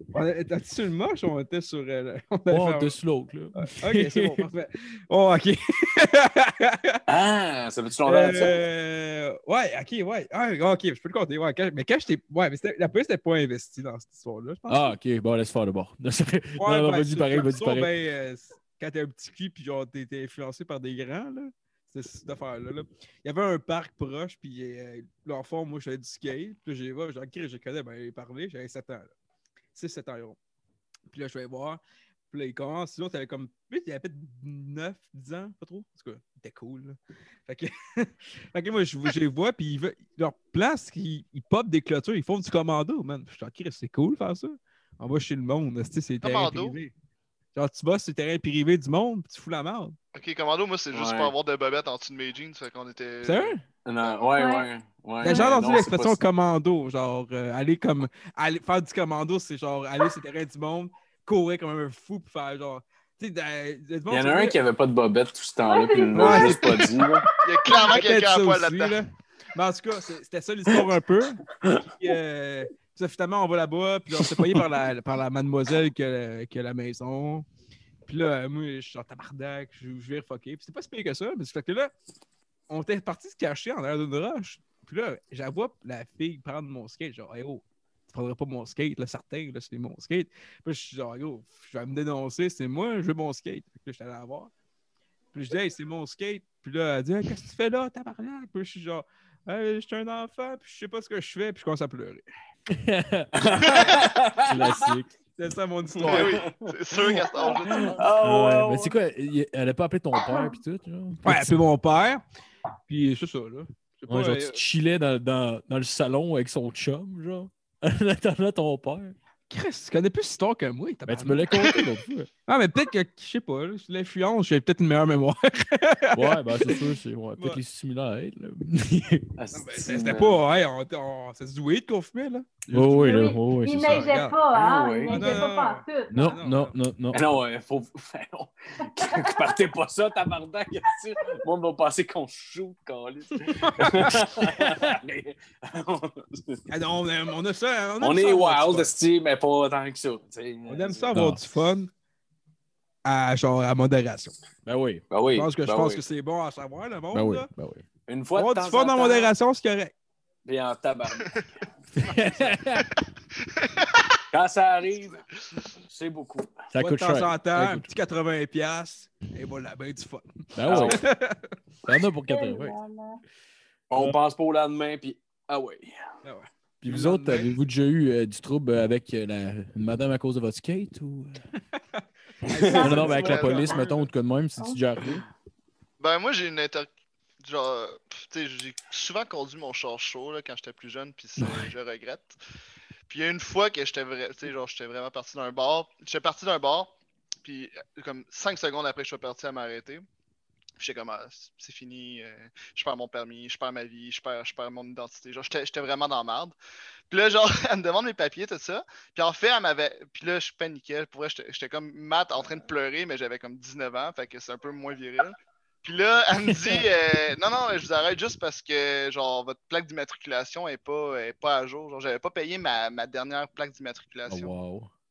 On était sur le moche ou on était sur. euh, le- on avait Ouais, on fait un- était sous l'autre, là. Ok, c'est bon, parfait. Oh, ok. Ah, ça veut-tu qu'on regarde ça? Euh, ouais, ok, ouais. Ah, ok, je peux le compter. Ouais, quand- mais quand j'étais. Ouais, mais c'était- la police n'était pas investie dans cette histoire-là, je pense. Ah, ok, bon, laisse faire le bord. Non, c'est- non, non, ben, vas-y sur pareil, le vas-y perso, pareil. ben, euh, c- quand t'es un petit cul puis genre t'es t'es influencé par des grands, là, c'est cette affaire-là. là. Il y avait un parc proche, puis euh, l'enfant, moi, j'avais du skate. Puis j'ai vu, genre, Chris, je le connais, ben, il parlait, j'avais 7 ans, là. 6-7 ans, environ. Puis là, je vais voir. Puis là, il commence. Sinon, t'avais comme. Il avait peut-être 9, 10 ans, pas trop. En tout cas, il était cool, là. Fait que, fait que moi, je, je les vois, puis ils veulent- leur place, ils, ils popent des clôtures, ils font du commando, man. Je suis genre, Chris, c'est cool faire ça. On va chez le monde, esti, c'est les terrains Commando? privés. Genre, tu vas sur le terrain privé du monde, puis tu fous la merde. Ok, commando, moi, c'est juste Ouais. pour avoir de bobettes en dessous de mes jeans, fait qu'on était. Sérieux? Non, Euh, ouais, Ouais. ouais. ouais J'ai déjà non, entendu c'est l'expression pas- commando. Genre, euh, aller comme. Aller, faire du commando, c'est genre aller sur le terrain du monde, courir comme un fou, puis faire genre. Tu sais, dans- du Il monde, y en a tu un vois, qui avait pas de bobette tout ce temps-là, puis il Ouais. l'a juste pas dit. là. Il y a clairement peut-être quelqu'un à ça poil aussi, là-dedans. là. Mais en tout cas, c'est- c'était ça l'histoire un peu. Puis, euh, puis ça, finalement, on va là-bas, puis on s'est payé par la, par la mademoiselle que, que la maison. Puis là, euh, moi, je suis en tabarnak, je, je vais refoquer. Puis c'est pas si pire que ça, mais c'est fait que là, on était parti se cacher en arrière d'une roche. Puis là, je la vois la fille prendre mon skate, genre, hey, oh, tu prendrais pas mon skate, là, certain, là, c'est mon skate. Puis je suis genre, yo, je vais me dénoncer, c'est moi, je veux mon skate. Puis là, je suis allé la voir. Puis je dis, hey, c'est mon skate. Puis là, elle dit, Hey, qu'est-ce que tu fais là, tabarnak? Puis je suis genre, Hey, je suis un enfant, puis je sais pas ce que je fais, puis je commence à pleurer. ben. Classique. C'est ça mon histoire. Mais oui, c'est sûr qu'à cet âge-là, Oh, Ah, Ouais, ouais, mais c'est ouais. quoi, il- elle a pas appelé ton père pis tout, genre? Ah. Ouais, puis mon père, puis c'est ça, là. Je sais pas, Ouais, genre, euh, tu te chillais dans, dans, dans le salon avec son chum, genre. En attendant ton père. Chris, tu connais plus cette histoire que moi. Ben, tabarnak. tu me l'as conté l'autre fois. Ah, mais peut-être que, je sais pas, là, c'est l'influence, j'ai peut-être une meilleure mémoire. Ouais, ben, c'est sûr, c'est ouais, peut-être Ouais. les similaires. Là. Ah, Non, ben, c'est- C'était pas, ouais, on, on, c'est doué de confinement, là. Oh oui, là, oui, Il c'est ça, neigeait regarde. pas, hein? Ah ouais. Il neigeait Ah, non, pas partout. Non, Ah, non, non, non, non. Mais non, euh, faut. Ben non. Partez pas ça, tabarnak. esti. Le monde va penser qu'on shoot, câlisse. Mais- Ah non, on, aime- on a ça, hein, on aime on ça est avoir du wild, fun. esti, mais pas tant que ça. tu sais. On aime ça avoir Non. du fun. À, genre, à modération. Ben oui, Ben oui. Je pense que, je ben pense oui. que c'est bon à savoir, le monde. ben oui, là. ben oui. Une fois Avoir de du temps fun en en temps, modération, c'est correct. Puis en tabarnak. Quand ça arrive, c'est beaucoup. Ça Moi, de coûte cher. temps en temps, Ça un coûte petit 80$, piastres, et voilà, ben du fun. cher. Ben oui, Ah ouais. t'en as pour Quel 80. talent. On pense pas au lendemain, puis ah ouais. Puis Le vous autres, lendemain. avez-vous déjà eu euh, du trouble avec euh, la une madame à cause de votre skate ou. euh? Ça, Non, non, mais avec la Ouais, police, ouais. mettons, ou de quoi de même, si tu déjà arrivé. Oh, Ben, moi, j'ai une inter. Genre, pff, tu sais, j'ai souvent conduit mon char chaud là, quand j'étais plus jeune, puis ça, je regrette. Puis il y a une fois que j'étais vra- tu sais, genre, j'étais vraiment parti d'un bar, j'étais parti d'un bar, puis euh, comme 5 secondes après, je suis parti à m'arrêter. Puis j'étais comme, ah, c'est- c'est fini, euh, je perds mon permis, je perds ma vie, je perds, je perds mon identité. Genre, j'étais j'étais vraiment dans la merde. Puis là, genre, elle me demande mes papiers, tout ça. Puis en fait, elle m'avait. Puis là, je paniquais. Pour vrai, j'étais j'étais comme mat en train de pleurer, mais j'avais comme 19 ans, fait que c'est un peu moins viril. Puis là, elle me dit euh, Non, non, je vous arrête juste parce que, genre, votre plaque d'immatriculation est pas, euh, est pas à jour. Genre, j'avais pas payé ma, ma dernière plaque Oh, d'immatriculation. wow.